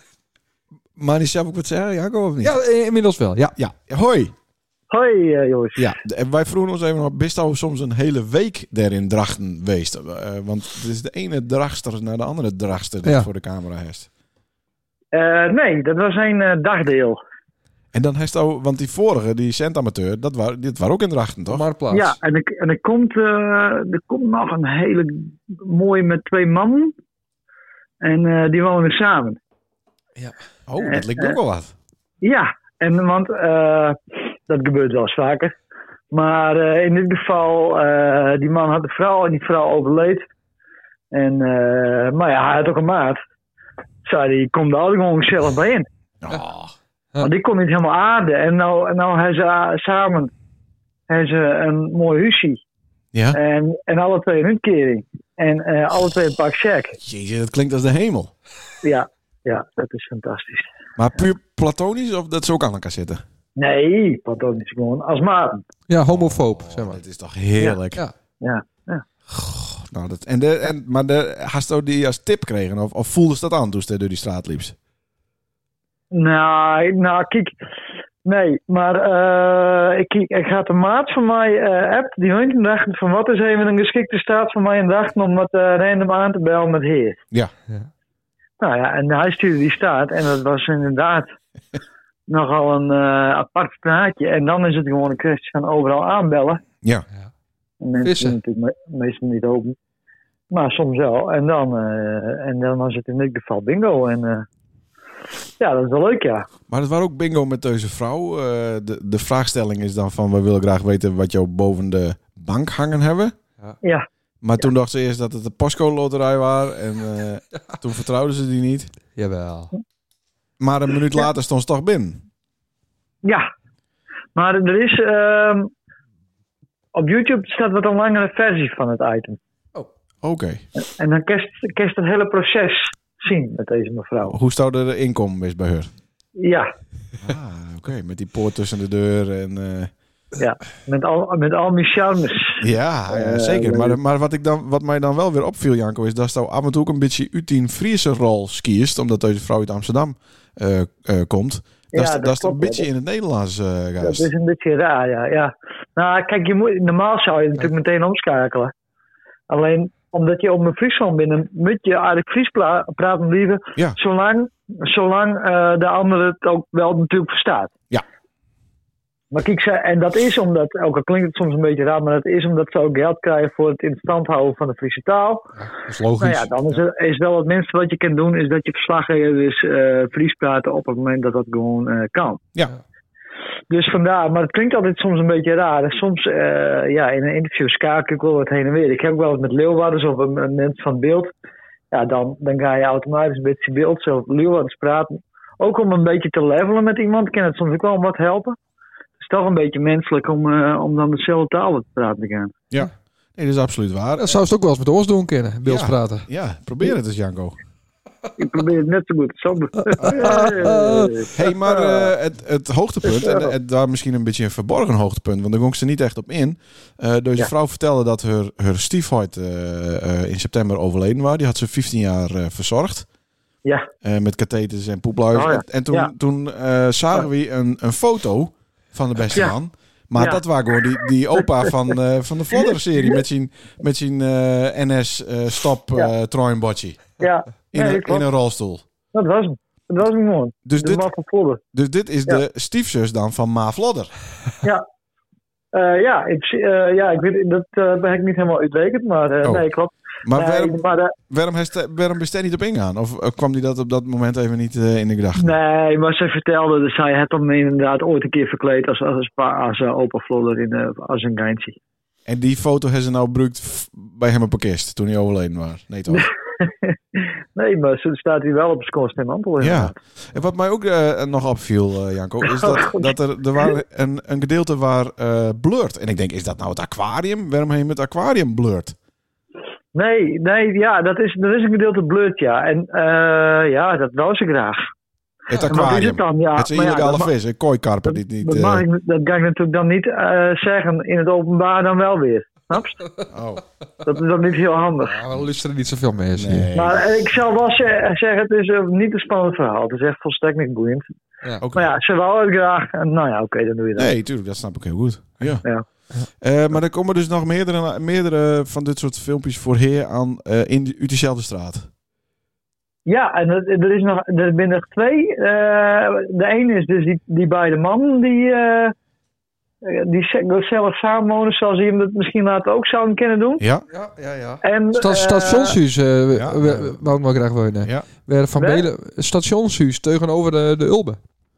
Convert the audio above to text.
maar die zelf ook wat zeggen, Janko, of niet? Ja, eh, inmiddels wel. Ja. ja. Hoi. Hoi eh, jongens. Ja, de- en wij vroegen ons even af, bist al soms een hele week daar in Drachten geweest? Eh, want het is de ene drachtster naar de andere drachtster die Ja. het voor de camera heeft. Eh, nee, dat was een eh, dagdeel. En dan heeft al, want die vorige, die centamateur, dat waren, dit waren ook in Drachten, toch? Maar plaats. Ja, en, er, en er, komt, eh, er komt nog een hele mooie met twee mannen. En eh, die wonen samen. oh, dat lijkt ook wel wat. Ja, en, want eh, dat gebeurt wel eens vaker. Maar eh, in dit geval, eh, die man had een vrouw en die vrouw overleed. En, eh, maar ja, hij had ook een maat. Zei die, kom daar ook gewoon gezellig bij in. Ja. Want die kon niet helemaal aarden. En nou, en nou hebben ze a- samen hebben ze een mooi huisje. ja? En, en alle twee een uitkering. En eh, alle twee een pak check. Jezus, dat klinkt als de hemel. Ja, ja, dat is fantastisch. Maar puur platonisch of dat ze ook aan elkaar zitten? Nee, want dat is gewoon als maat. Ja, homofoob, zeg maar. Dat is toch heerlijk. Ja. Ja, ja. Goh, nou, dat, en de, en, maar de, hast ook die als tip kregen of, of voelde ze dat aan toen ze door die straat liep? Nou, nou kijk. Nee, maar eh, ik, ik, ik had een maat van mij eh, app die hun dachten van wat is even een geschikte staat van mij en dachten om wat eh, random aan te bellen met heer. Ja. Ja. Nou ja, en hij stuurde die staat. En dat was inderdaad nogal een eh, apart praatje. En dan is het gewoon een kwestie van overal aanbellen. Ja. Ja. En mensen Vissen. doen natuurlijk me- meestal niet open. Maar soms wel. En dan, eh, en dan was het in dit geval bingo. En eh, ja, dat is wel leuk, ja. Maar het was ook bingo met deze vrouw. Eh, de, de vraagstelling is dan van, we willen graag weten wat jou boven de bank hangen hebben. Ja, Maar toen dacht ze eerst dat het de Pasco loterij was. En eh, toen vertrouwden ze die niet. Jawel. Maar een minuut later stond ze toch binnen. ja. Maar er is... ehm, op YouTube staat wat een langere versie van het item. Oké. En dan kerst kerst het hele proces zien met deze mevrouw. Hoe zou de inkomen is bij haar? Ja. Ah, oké. Met die poort tussen de deur en... eh, Met al, met al mijn charmes. Ja, Eh, ja, zeker. Maar, maar wat, ik dan, wat mij dan wel weer opviel, Janko, is dat ze af en toe ook een beetje uit die Friese rol skiest. Omdat deze vrouw uit Amsterdam eh, eh, komt. Ja, dat, is- dat dat is een klopt, ja. beetje in het Nederlands eh Dat juist. is een beetje raar, ja. ja. Nou, kijk, je moet, normaal zou je natuurlijk meteen omschakelen. Alleen omdat je op een Friesland bent, moet je eigenlijk Fries pla- praten blijven. Ja. Zolang, zolang eh, de ander het ook wel natuurlijk verstaat. Ja. Maar kijk, ze- en dat is omdat, ook al klinkt het soms een beetje raar, maar dat is omdat ze ook geld krijgen voor het in stand houden van de Friese taal. Dat is logisch. Nou ja, dan is, het- is wel het minste wat je kunt doen, is dat je verslaggever is eh Fries praten op het moment dat dat gewoon eh, kan. Ja. Dus vandaar, maar het klinkt altijd soms een beetje raar. En Soms, eh, ja, in een interview schakel ik wel wat heen en weer. Ik heb ook wel eens met Leeuwarders of een, een mens van beeld. Ja, dan, dan ga je automatisch een beetje beeld zelf Leeuwarders praten. Ook om een beetje te levelen met iemand, kan het soms ook wel wat helpen. Het is toch een beetje menselijk om, eh, om dan dezelfde taal te praten te gaan. Ja. Nee, dat is absoluut waar. Dat zou ze ook wel eens met ons doen kunnen, Bils Ja. praten. Ja, probeer het eens, Janko. Ik probeer het net zo goed. Zo. hey, maar eh, het, het hoogtepunt, en het, daar misschien een beetje een verborgen hoogtepunt, want daar ging ze niet echt op in. Eh deze Ja. vrouw vertelde dat haar, haar stiefheid eh, eh, in september overleden was. Die had ze 15 jaar eh, verzorgd. Ja. Eh, met katheters en poepluizen. Oh ja. En, en toen, Ja. toen eh, zagen we een, een foto van de beste Ja. man. Maar Ja. dat was gewoon die, die opa van, eh, van de Vlodder-serie met zijn, met zijn NS-stop Ja. eh troinbotje. ja, In, Nee, een, klopt. in een rolstoel. dat was hem. Dat was hem gewoon. Dus Dus dit, maar van voren. dus dit is Ja. de stiefzus dan van Ma Vlodder. Eh, ja, ik, zie- eh, ja, ik weet, dat eh, ben ik niet helemaal uitwekend, maar eh, Oh. nee, klopt. Maar nee, waarom, maar, eh, waarom, heeft, hij- waarom is hij niet op ingaan? Of eh, kwam die dat op dat moment even niet eh, in de gedachten? nee, maar ze vertelde, dus zij had hem inderdaad ooit een keer verkleed als, als, als, pa- als eh, opa Flodder in, eh, als een geintje. En die foto hebben ze nou gebruikt f- bij hem op een kist toen hij overleden was. Nee toch? Nee, maar ze staat hier wel op zijn kost en antwoord. Ja. En wat mij ook eh, nog opviel, eh, Janko, is dat, dat er, er waren een, een gedeelte waar eh blurt. En ik denk, is dat nou het aquarium? Waarom heen met het aquarium blurt? Nee, nee, ja, dat is, dat is een gedeelte blurt, ja. En eh, ja, dat wou ze graag. Het En wat is aquarium. het dan? Ja, Het is een maar ja, illegale dat ma- vis, een kooikarper. dat- Die, niet. Dat, eh, mag ik, dat kan ik natuurlijk dan niet eh, zeggen in het openbaar dan wel weer. Snap je? oh, Dat is dan niet heel handig. Ja, we luisteren niet zoveel mensen. hier. nee. Maar eh, ik zal wel ze- zeggen, het is eh, niet een spannend verhaal. Het is echt volstrekt niet boeiend. Ja. Oké. Maar ja, ze wou het graag. En nou ja, oké, dan doe je dat. Nee, tuurlijk, dat snap ik heel goed. Ja. Ja. Eh, maar er komen dus nog meerdere, meerdere van dit soort filmpjes voorheen aan eh, in de, uit diezelfde straat. Ja, en er, er is nog, er zijn nog twee. Eh, de ene is dus die, die beide mannen die, eh, die ze- gezellig samenwonen, zoals je hem dat misschien later ook zouden kunnen doen. Ja, Ja, ja, ja. En, Sta- eh, stationshuis, eh, we- ja, we- eh, we- wou ik wel graag wonen. Ja. Werden van Waar? Belen, stationshuis tegenover de, de Ulbe.